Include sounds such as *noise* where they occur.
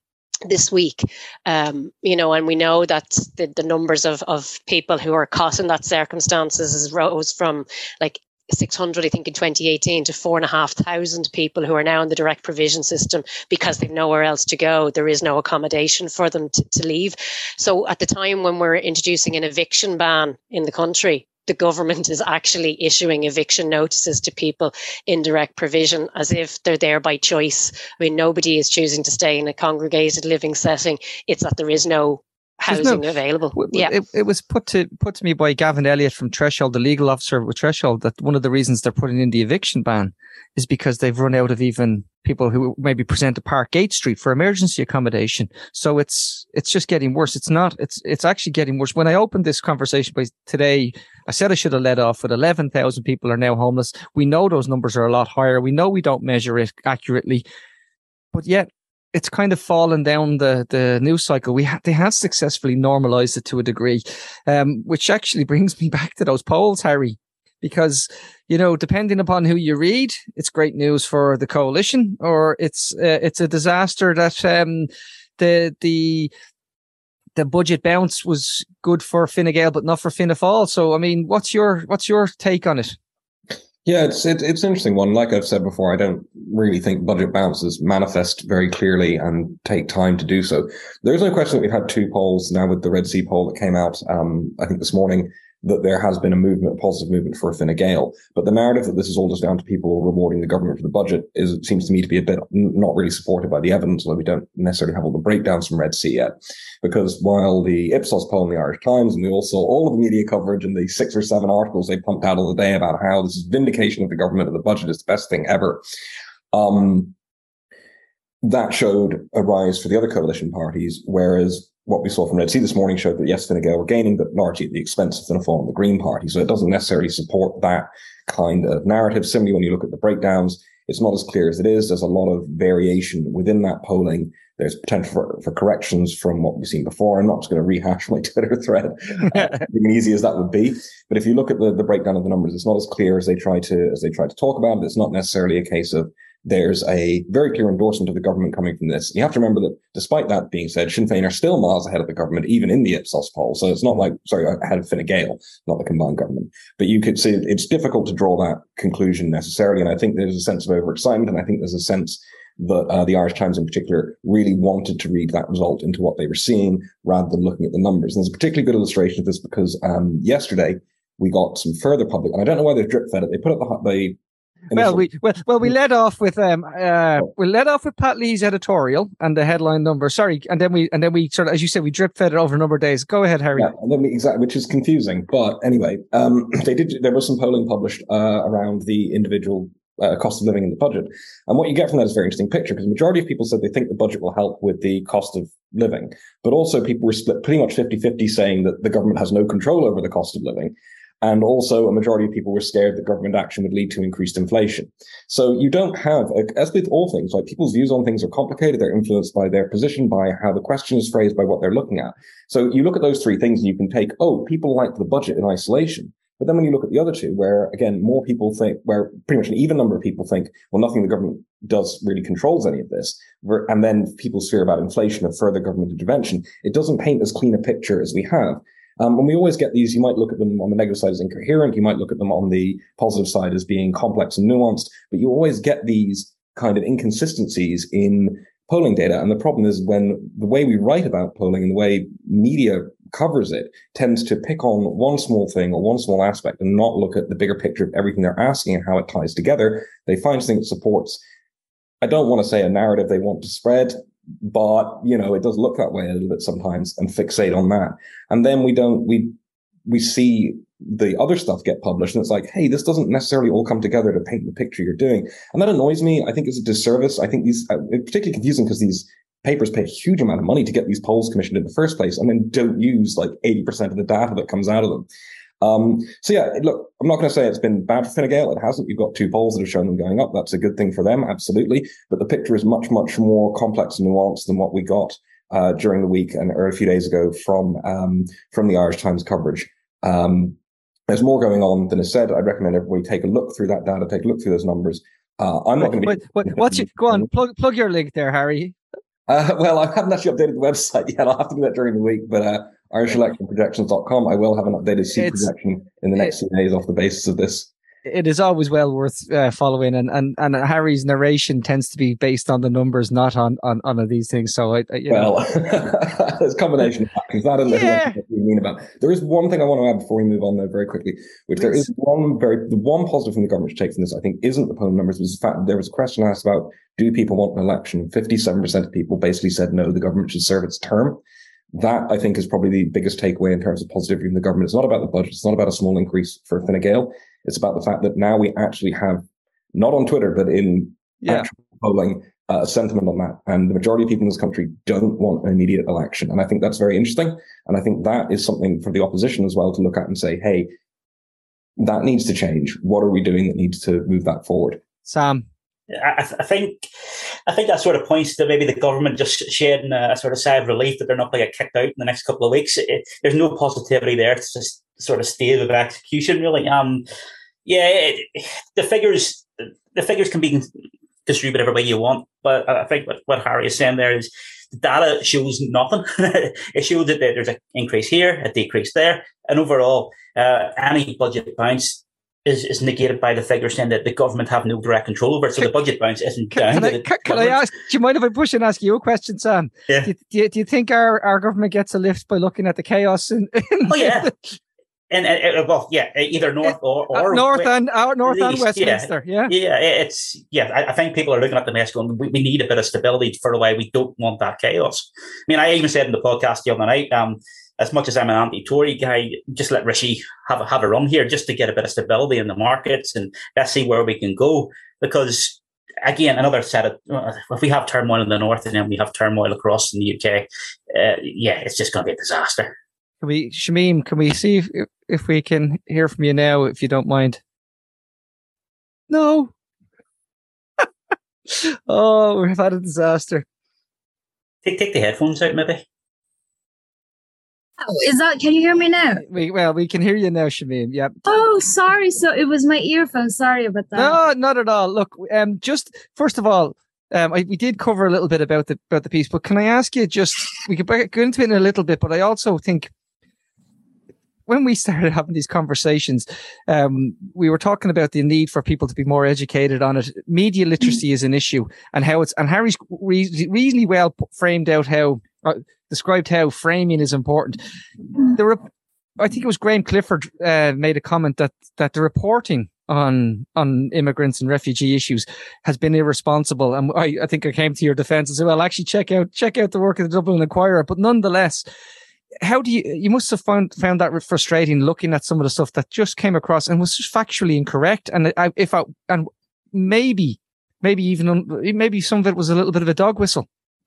this week. Um, you know, and we know that the, the numbers of, of people who are caught in that circumstances rose from like 600, I think, in 2018 to 4,500 people who are now in the direct provision system because they've nowhere else to go. There is no accommodation for them to, to leave. So at the time when we're introducing an eviction ban in the country, the government is actually issuing eviction notices to people in direct provision as if they're there by choice. I mean, nobody is choosing to stay in a congregated living setting. It's that there is no housing no, available. yeah, it, it, was put to put to me by Gavin Elliott from Threshold, the legal officer with Threshold, that one of the reasons they're putting in the eviction ban is because they've run out of even people who maybe present to Parkgate Street for emergency accommodation. So it's it's just getting worse. It's not. It's it's actually getting worse. When I opened this conversation by today, I said I should have led off with eleven thousand people are now homeless. We know those numbers are a lot higher. We know we don't measure it accurately, but yet it's kind of fallen down the the news cycle. We ha- they have successfully normalized it to a degree, um, which actually *laughs* brings me back to those polls, Harry, because you know, depending upon who you read, it's great news for the coalition, or it's uh, it's a disaster that um, the the the budget bounce was good for Fine Gael, but not for Fianna Fáil. So, I mean, what's your what's your take on it? Yeah, it's it, it's an interesting one. Like I've said before, I don't really think budget bounces manifest very clearly and take time to do so. There's no question that we've had two polls now with the Red C poll that came out, um, I think this morning, that there has been a movement, a positive movement for a Fine Gael. But the narrative that this is all just down to people rewarding the government for the budget is seems to me to be a bit not really supported by the evidence, although we don't necessarily have all the breakdowns from Red C yet. Because while the Ipsos poll in the Irish Times, and we all saw all of the media coverage and the six or seven articles they pumped out all the day about how this is vindication of the government and the budget is the best thing ever. Um, that showed a rise for the other coalition parties, whereas what we saw from Red C this morning showed that yes, Fine Gael were gaining, but largely at the expense of Fianna Fáil and the Green Party. So it doesn't necessarily support that kind of narrative. Similarly, when you look at the breakdowns, it's not as clear as it is. There's a lot of variation within that polling. There's potential for, for corrections from what we've seen before. I'm not just going to rehash my *laughs* Twitter thread, uh, *laughs* easy as that would be. But if you look at the, the breakdown of the numbers, it's not as clear as they try to as they try to talk about it. It's not necessarily a case of there's a very clear endorsement of the government coming from this. You have to remember that despite that being said, Sinn Féin are still miles ahead of the government, even in the Ipsos poll. So it's not like, sorry, ahead of Fine Gael, not the combined government. But you could see it's difficult to draw that conclusion necessarily. And I think there's a sense of overexcitement. And I think there's a sense that uh, the Irish Times in particular really wanted to read that result into what they were seeing rather than looking at the numbers. And there's a particularly good illustration of this because um, yesterday we got some further public, and I don't know why they've drip fed it. They put up the, the well, we well, well we led off with um uh we led off with Pat Leahy's editorial and the headline number. Sorry, and then we and then we sort of as you said we drip fed it over a number of days. Go ahead, Harry. Yeah, and then we, exactly, which is confusing. But anyway, um, *clears throat* they did. There was some polling published uh, around the individual uh, cost of living in the budget, and what you get from that is a very interesting picture because the majority of people said they think the budget will help with the cost of living, but also people were split pretty much 50-50 saying that the government has no control over the cost of living. And also, a majority of people were scared that government action would lead to increased inflation. So you don't have, as with all things, like people's views on things are complicated. They're influenced by their position, by how the question is phrased, by what they're looking at. So you look at those three things and you can take, oh, people like the budget in isolation. But then when you look at the other two, where again, more people think, where pretty much an even number of people think, well, nothing the government does really controls any of this. And then people's fear about inflation of further government intervention, it doesn't paint as clean a picture as we have. Um, and we always get these, you might look at them on the negative side as incoherent, you might look at them on the positive side as being complex and nuanced, but you always get these kind of inconsistencies in polling data. And the problem is when the way we write about polling and the way media covers it tends to pick on one small thing or one small aspect and not look at the bigger picture of everything they're asking and how it ties together. They find something that supports, I don't want to say a narrative they want to spread, but you know, it does look that way a little bit sometimes and fixate on that. And then we don't, we, we see the other stuff get published and it's like hey this doesn't necessarily all come together to paint the picture you're doing. And that annoys me. I think it's a disservice. I think these uh, it's particularly confusing because these papers pay a huge amount of money to get these polls commissioned in the first place and then don't use like 80% of the data that comes out of them um, so yeah, look, I'm not going to say it's been bad for Fine Gael. It hasn't. You've got two polls that have shown them going up. That's a good thing for them, absolutely. But the picture is much, much more complex and nuanced than what we got uh, during the week and or a few days ago from um, from the Irish Times coverage. Um, there's more going on than is said. I'd recommend everybody take a look through that data, take a look through those numbers. Uh, I'm not going to be. What's your, go on, plug, plug your link there, Harry. Uh, well, I haven't actually updated the website yet. I'll have to do that during the week. But uh, IrishElectionProjections.com, I will have an updated seat it's, projection in the next few days off the basis of this it is always well worth uh, following, and, and and Harry's narration tends to be based on the numbers, not on on, on these things. So I, I well, *laughs* a combination of factors. That and yeah. what you mean about. There is one thing I want to add before we move on, though, very quickly. Which there is one very the one positive from the government to take from this. I think isn't the polling numbers. Was the fact that there was a question asked about do people want an election? Fifty-seven percent of people basically said no. The government should serve its term that I think is probably the biggest takeaway in terms of positivity from the government. It's not about the budget. It's not about a small increase for Fine Gael. It's about the fact that now we actually have, not on Twitter, but in yeah. actual polling, uh, a sentiment on that. And the majority of people in this country don't want an immediate election. And I think that's very interesting. And I think that is something for the opposition as well to look at and say, hey, that needs to change. What are we doing that needs to move that forward? Sam. I, I think I think that sort of points to maybe the government just shedding a, a sort of sigh of relief that they're not going to get kicked out in the next couple of weeks. It, there's no positivity there. It's just sort of state of execution, really. Um, yeah, it, the figures the figures can be construed whatever way you want, but I think what, what Harry is saying there is the data shows nothing. *laughs* it shows that there's an increase here, a decrease there, and overall, uh, any budget bounce is, is negated by the figure saying that the government have no direct control over it. So can, the budget bounce isn't can, down. Can, I, can, can I, ask? Do you mind if I push and ask you a question, Sam? Yeah. Do, do, do, you think our, our government gets a lift by looking at the chaos in? *laughs* in oh yeah. And, and, well, yeah, either north or, or uh, north and uh, north and Westminster. Yeah, yeah, yeah. It's yeah. I, I, think people are looking at the mess going. We, we need a bit of stability for a while. We don't want that chaos. I mean, I even said in the podcast the other night. Um, as much as I'm an anti-Tory guy, just let Rishi have a, have a run here just to get a bit of stability in the markets and let's see where we can go. Because again, another set of if we have turmoil in the north and then we have turmoil across in the UK, uh, yeah, it's just going to be a disaster. Can we, Shamim? Can we see if if we can hear from you now, if you don't mind? No. *laughs* oh, we've had a disaster. Take take the headphones out, maybe. Oh, is that? Can you hear me now? We well, we can hear you now, Shamim. Yep. Oh, sorry. So it was my earphone. Sorry about that. No, not at all. Look, um, just first of all, um, I, we did cover a little bit about the about the piece, but can I ask you just we could go into it in a little bit, but I also think when we started having these conversations, um, we were talking about the need for people to be more educated on it. Media literacy is an issue, and how it's and Harry's re- reasonably well framed out how. Uh, described how framing is important. The re- I think it was Graham Clifford uh, made a comment that that the reporting on on immigrants and refugee issues has been irresponsible. And I, I think I came to your defence and said, well, actually check out check out the work of the Dublin Inquirer. But nonetheless, how do you you must have found found that frustrating looking at some of the stuff that just came across and was just factually incorrect. And I, if I and maybe maybe even maybe some of it was a little bit of a dog whistle.